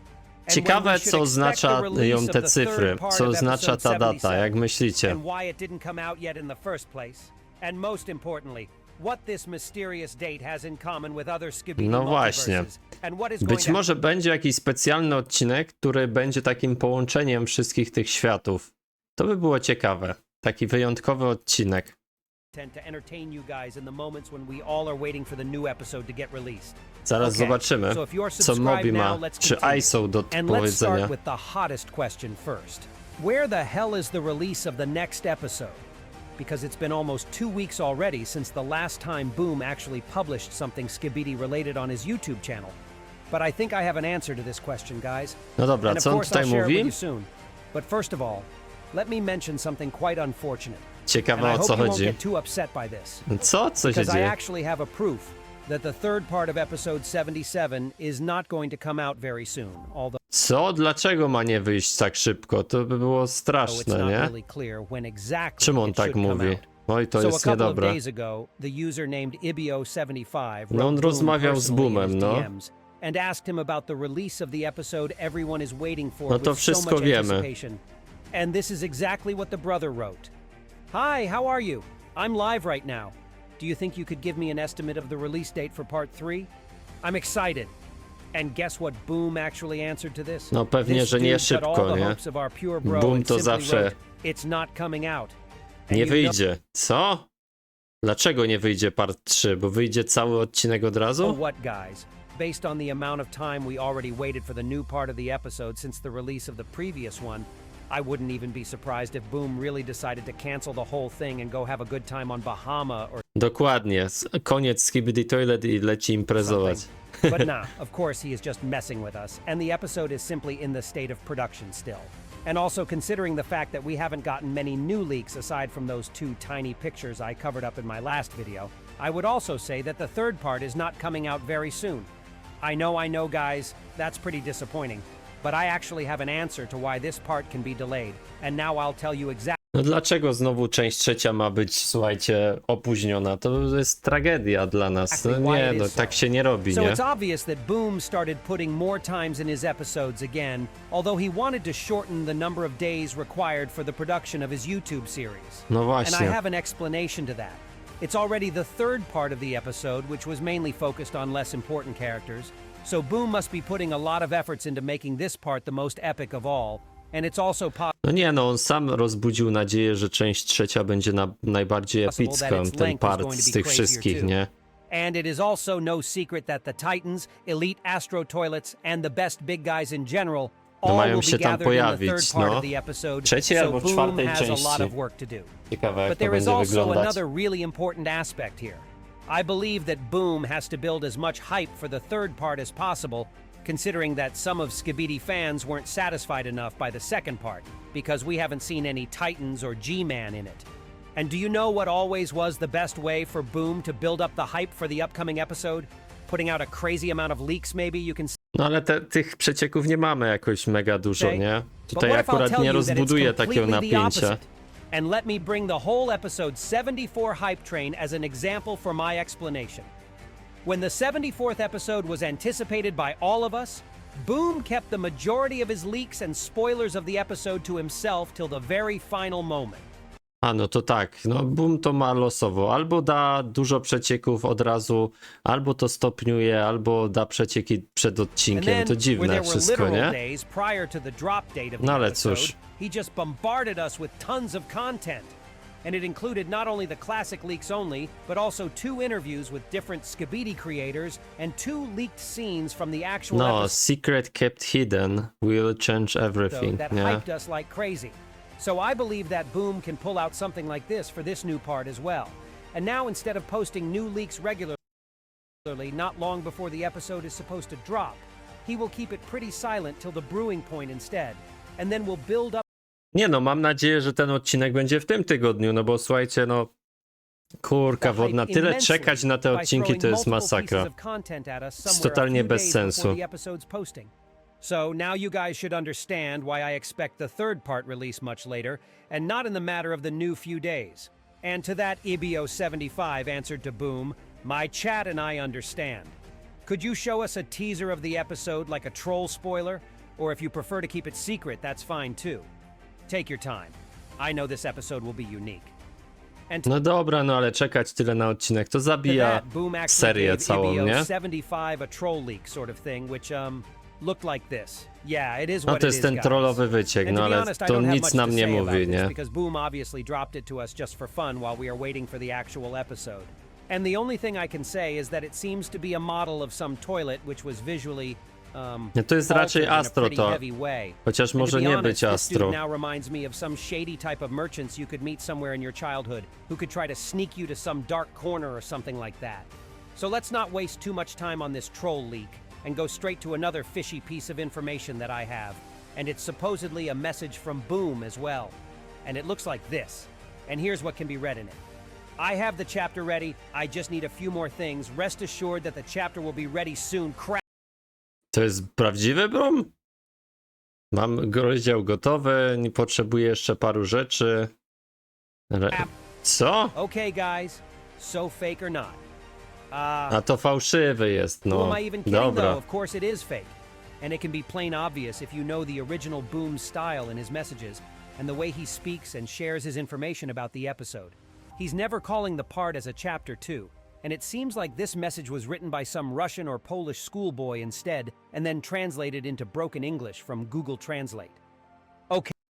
Ciekawe, we co oznacza ją te cyfry, co oznacza ta data, 77, jak myślicie? No właśnie. Być może będzie jakiś specjalny odcinek, który będzie takim połączeniem wszystkich tych światów. To by było ciekawe. Taki wyjątkowy odcinek. Zaraz zobaczymy, co Mobi ma, czy. ISO do powiedzenia. Where the hell is the release of the next episode? Because it's been almost two weeks already since the last time Boom actually published something Skibidi related on his YouTube channel. But I think I have an answer to this question, guys. No dobra, and co on tutaj mówi? soon. But first of all, let me mention something quite unfortunate. Ciekawe o co chodzi. Co? Co się dzieje? That the third part of episode 77 is not going to come out very soon, although Co? Dlaczego ma nie wyjść tak szybko? To by było it's straszne, not nie? really clear when exactly Czym on it tak should come mówi? out. Oj, to so a jest couple of niedobre. days ago, the user named Ibio75 No, on wrote Boom rozmawiał z personally in Boomem, his no. DMs and asked him about the release of the episode everyone is waiting for No to with so wszystko much wiemy. anticipation. And this is exactly what the brother wrote. Hi, how are you? I'm live right now. Do you think you could give me an estimate of the release date for part 3? I'm excited. And guess what Boom actually answered to this? No pewnie, This że nie dude cut all szybko, nie? hopes of our pure bro Boom to zawsze It's not coming out. Nie wyjdzie. Co? Dlaczego nie wyjdzie part 3? Bo wyjdzie cały odcinek od razu? what, guys? Based on the amount of time we already waited for the new part of the episode since the release of the previous one, I wouldn't even be surprised if Boom really decided to cancel the whole thing and go have a good time on Bahama or Dokładnie. Koniec Skibidi Toilet i leci imprezować. but nah, of course he is just messing with us, and the episode is simply in the state of production still. And also considering the fact that we haven't gotten many new leaks aside from those two tiny pictures I covered up in my last video, I would also say that the third part is not coming out very soon. I know, I know, guys, that's pretty disappointing, but I actually have an answer to why this part can be delayed, and now I'll tell you exactly. No dlaczego znowu część trzecia ma być, słuchajcie, opóźniona? To jest tragedia dla nas. No nie, no tak się nie robi, So nie? it's obvious that Boom started putting more times in his episodes again, although he wanted to shorten the number of days required for the production of his YouTube series. No And I właśnie. have an explanation to that. It's already the third part of the episode, which was mainly focused on less important characters. So Boom must be putting a lot of efforts into making this part the most epic of all. No nie, no on sam rozbudził nadzieję, że część trzecia będzie na, najbardziej epicką, ten part z tych wszystkich, nie? And it is also no secret that the Titans, Elite Astro Toilets, and the best big guys in general all mają will się be tam gathered in the pojawić, third part no. of the episode. Trzeciej so albo Boom czwartej has a lot części. of work to do. Ciekawe jak But to there is będzie also wyglądać. another really important aspect here. I believe that Boom has to build as much hype for the third part as possible, considering that some of Skibidi fans weren't satisfied enough by the second part, because we haven't seen any Titans or G-Man in it. And do you know what always was the best way for Boom to build up the hype for the upcoming episode? Putting out a crazy amount of leaks, maybe you can No ale te, tych przecieków nie mamy jakoś mega dużo, say. nie? Tutaj akurat nie you that it's rozbuduje takiego napięcia. And let me bring the whole episode 74 Hype Train as an example for my explanation. When the 74th episode was anticipated by all of us, Boom kept the majority of his leaks and spoilers of the episode to himself till the very final moment. A no to tak, no boom to ma losowo. Albo da dużo przecieków od razu, albo to stopniuje, albo da przecieki przed odcinkiem. To dziwne wszystko, nie? No ale cóż. he just bombarded us with tons of content. And it included not only the classic leaks only, but also two interviews with different Skibidi creators and two leaked scenes from the actual No, episode secret kept hidden will change everything, that nie? hyped us like crazy. So I believe that Boom can pull out something like this for this new part as well. And now instead of posting new leaks regularly, not long before the episode is supposed to drop, he will keep it pretty silent till the brewing point instead, and then we'll build up Nie no, mam nadzieję, że ten odcinek będzie w tym tygodniu, no bo słuchajcie, no kurka wodna, tyle czekać na te odcinki to jest masakra. Jest totalnie bez sensu. So now you guys should understand why I expect the third part release much later, and not in the matter of the new few days. And to that Ibio75 answered to Boom, my chat and I understand. Could you show us a teaser of the episode like a troll spoiler? Or if you prefer to keep it secret, that's fine too. Take your time. I know this episode will be unique. And No dobra, no ale czekać tyle na odcinek to zabija that, Boom actually serię gave całą, Ibio nie? 75 a troll leak sort of thing, which um looked like this. Yeah, it is No what to it jest is, ten guys. trollowy wyciek, And no to be ale honest, I to don't have nic much nam to nie say about mówi, this nie? Because Boom obviously dropped it to us just for fun while we are waiting for the actual episode. And the only thing I can say is that it seems to be a model of some toilet which was visually Um, no to jest raczej Astro to. heavy way. Chociaż może nie być this Astro. now reminds me of some shady type of merchants you could meet somewhere in your childhood who could try to sneak you to some dark corner or something like that. So let's not waste too much time on this troll leak and go straight to another fishy piece of information that I have. And it's supposedly a message from Boom as well. And it looks like this. And here's what can be read in it. I have the chapter ready. I just need a few more things. Rest assured that the chapter will be ready soon. Crap. To jest prawdziwy brom? Mam rozdział gotowy, nie potrzebuję jeszcze paru rzeczy. Re... Co? Okay, guys. So fake or not? Uh, A to fałszywy jest, no. Dobra. Of course it is fake. And it can be plain obvious if you know the original Boom style in his messages and the way he speaks and shares his information about the episode. He's never calling the part as a chapter 2, and it seems like this message was written by some Russian or Polish schoolboy instead and then translated into broken English from Google Translate. Okay.